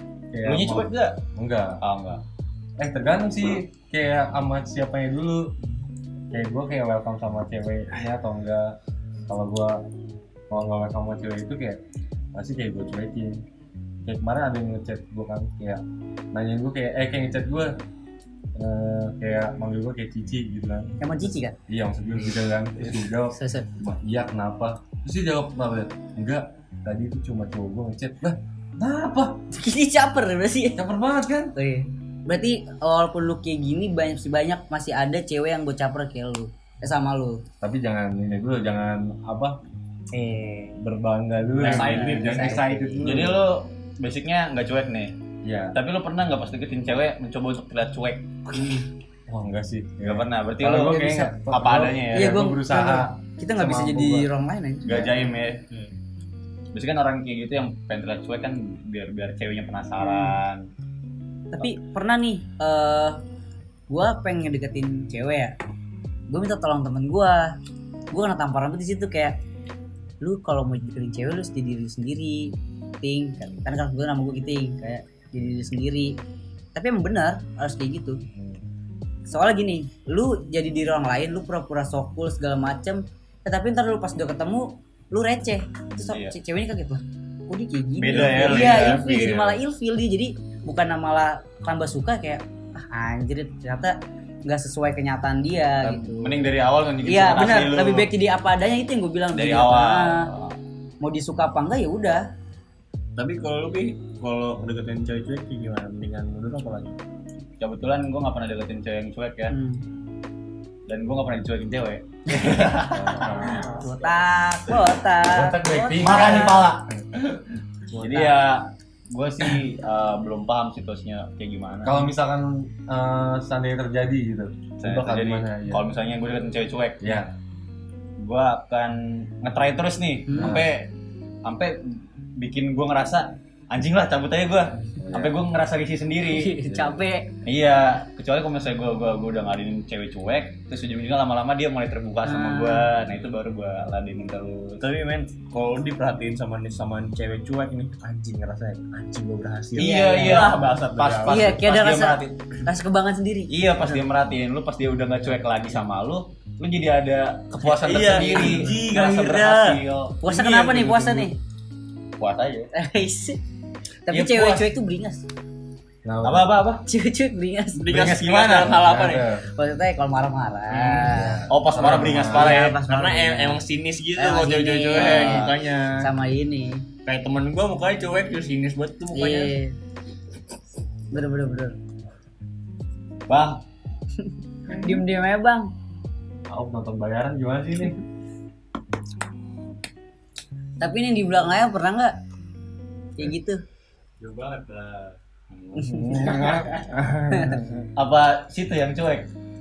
kayak lu nya Ya, mau- cuek gak? Enggak. ah enggak Eh tergantung sih kayak sama siapanya dulu. Kayak gua kayak welcome sama ceweknya atau enggak. Kalau gua kalau nggak welcome sama cewek itu kayak pasti kayak gua cuekin. Kayak kemarin ada yang ngechat gua kan kayak nanyain gua kayak eh kayak ngechat gua eh, kayak manggil gua kayak cici gitu kan Emang cici kan? iya maksud gua gitu kan terus gua jawab Sese. Bah, iya kenapa? Terus dia jawab kenapa? ya? Enggak, tadi itu cuma cowok gue ngechat. Lah, kenapa? Cici caper ya, berarti sih. Caper banget kan? Oh, iya. Berarti walaupun lu kayak gini banyak sih banyak masih ada cewek yang gue caper kayak lu. Eh, sama lu. Tapi jangan ini dulu, jangan apa Eh. berbangga dulu. Excited, jangan excited dulu. jadi lu basicnya nggak cuek nih Iya. tapi lu pernah nggak pas deketin cewek mencoba untuk terlihat cuek Oh enggak sih. nggak pernah berarti lu Kalau gue nggak kayaknya bisa. nggak- apa kalau- adanya ya Iya, Iya, gua gua- berusaha. Kita nggak bisa Sama jadi gua. orang lain aja. gak jaim ya Hmm. biasanya kan orang kayak gitu yang pengen terlihat cuek kan biar biar ceweknya penasaran Hmm. Tapi pernah nih eh gua pengen deketin cewek ya. Gua minta tolong temen gua. Gua kena tamparan tuh di situ kayak lu kalau mau deketin cewek lu jadi diri lu sendiri. Ting, kan kan kalau gua nama gua Giting kayak jadi diri sendiri. Tapi emang benar harus kayak gitu. Soalnya gini, lu jadi diri orang lain, lu pura-pura sok cool segala macem Tetapi ntar lu pas udah ketemu, lu receh. Terus Iya. ce- ceweknya kaget lah. Kok dia kayak gini? Beda ya, lu Iya, jadi ilfil. Jadi ilfil. malah ilfil dia. Jadi bukan malah tambah suka kayak ah, anjir ternyata nggak sesuai kenyataan dia Kan gitu. mending dari awal nunjukin Iya sifat asli benar, lu. lebih baik jadi apa adanya itu yang gue bilang dari Jadi, awal ah, mau disuka apa enggak ya udah. Tapi kalau lu Pi, kalau deketin cewek-cewek kayak gimana? Mendingan mundur apa lagi? kebetulan gue gak pernah deketin cewek yang cuek ya Hmm. dan gue gak pernah dicuekin cewek Botak, botak. Botak Blackpink. botak. pala Botak. jadi ya gue sih eh, belum paham situasinya kayak gimana Kalau misalkan eh, seandainya terjadi gitu. Saya- Coba jadi, gimana ya? kalau misalnya gue deketin cewek cuek Iya. gue akan ngetry terus nih Hmm. sampai sampai bikin gue ngerasa anjing lah cabut aja gue Iya. Iya. sampai gue ngerasa risih sendiri Capek. Iya, kecuali kalau misalnya gue gua, gua udah ngadain cewek cuek, terus ujung-ujungnya lama-lama dia mulai Ah. terbuka sama gua Nah itu baru gue ladenin terus. Tapi men, kalau diperhatiin sama nih sama cewek cuek nih, anjing ngerasa anjing gua berhasil. Iya, iya. Ah, bahasa Pas pas, Iya, kayak pas ada dia rasa- merhatiin. Kasih kebanggaan sendiri. Iya, pas dia merhatiin lu, pas dia udah nggak cuek lagi sama lu, lu jadi ada kepuasan Iya, tersendiri, anjing, ngerasa akhirnya. berhasil. Puasa Iya, kenapa nih bener-bener. puasa nih? Eh, Puas aja. Tapi Ya, cewek puas. cewek tuh beringas. Nah, Apa apa apa? Cewek cewek beringas. Beringas gimana? Hal apa nih? Maksudnya kalau marah-marah. Oh pas marah beringas parah ya. Iya, pas Karena marah. em emang sinis gitu Emang kalau cewek-cewek sinis. cuek mukanya. sama ini. Kayak temen gua mukanya cuek terus sinis banget tuh mukanya. Iya. Bener bener bener. Bang, Diem diem ya bang. Oh, nonton bayaran gimana sih nih? Tapi ini di belakang ayah pernah nggak? Kayak gitu. Jauh banget lah. apa situ yang cuek